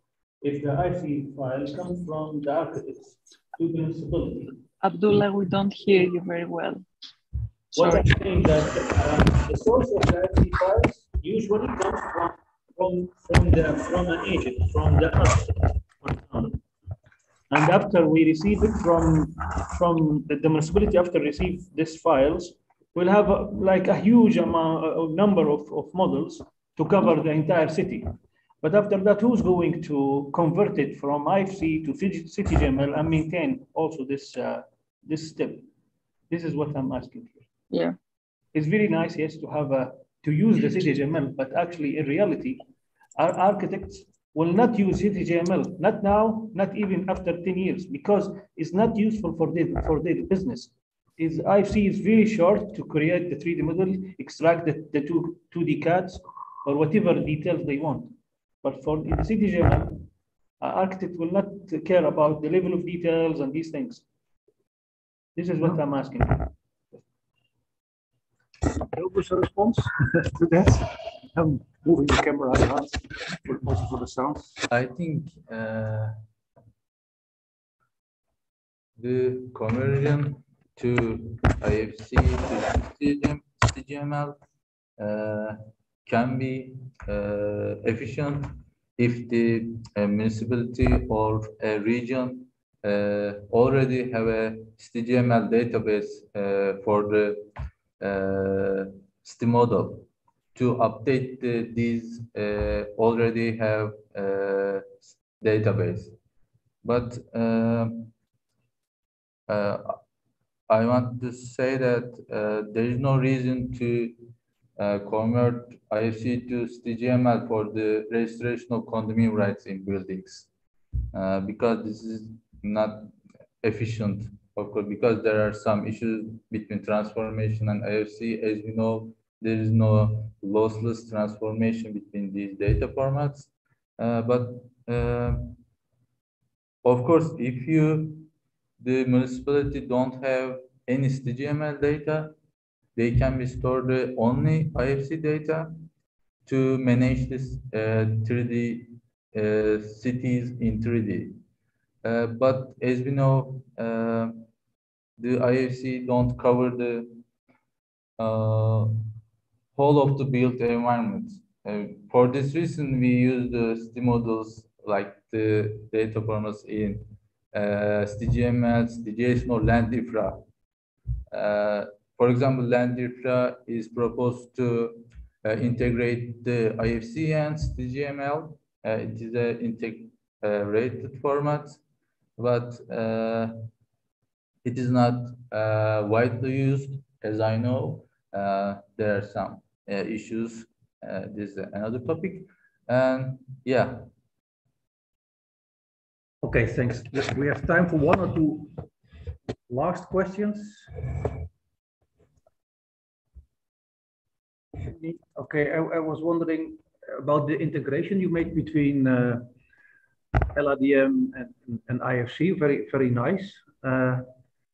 if the IFC file comes from the architects to the municipality, Abdullah, we don't hear you very well. What Sorry. I'm saying that uh, the source of the FD files usually comes from from from the from an agent, from the architect. And after we receive it from from the, the municipality, after receive these files, we'll have uh, like a huge amount, a number of, of models to cover the entire city. But after that, who's going to convert it from IFC to City City and maintain also this uh, this step? This is what I'm asking for Yeah. it's very nice, yes, to have a, to use the CityGML, but actually in reality, our architects will not use CityGML, not now, not even after 10 years, because it's not useful for their, for their business. Is IFC is very short to create the 3D model, extract the, the two, 2D cuts, or whatever details they want. But for the CityGML, uh, architect will not care about the level of details and these things. This is what I'm asking. Elvis, a response to that? I'm moving the camera around for, also for the sound. I think uh, the conversion to IFC to CGM, CityGML uh, can be uh, efficient if the uh, municipality or a region uh, already have a CityGML database uh, for the city model to update the, these uh, already have uh, database. But uh, uh, I want to say that uh, there is no reason to uh, convert IFC to CityGML for the registration of condominium rights in buildings because this is not efficient of course, because there are some issues between transformation and IFC. As you know, there is no lossless transformation between these data formats. Uh, but uh, of course, if you, the municipality don't have any CityGML data, they can be stored only IFC data to manage this uh, 3D uh, cities in 3D. Uh, but as we know, uh, the IFC don't cover the whole of the built environment. Uh, for this reason, we use the models like the data formats in uh, CityGML, CityJSON, or LandInfra. Uh, for example, LandInfra is proposed to uh, integrate the IFC and CityGML. Uh, it is an integrated format, but uh, it is not uh, widely used, as I know. Uh, there are some uh, issues. Uh, this is another topic. And yeah, Okay, thanks. We have time for one or two last questions. Okay, I, I was wondering about the integration you made between uh, LADM and, and IFC. Very, very nice. Uh,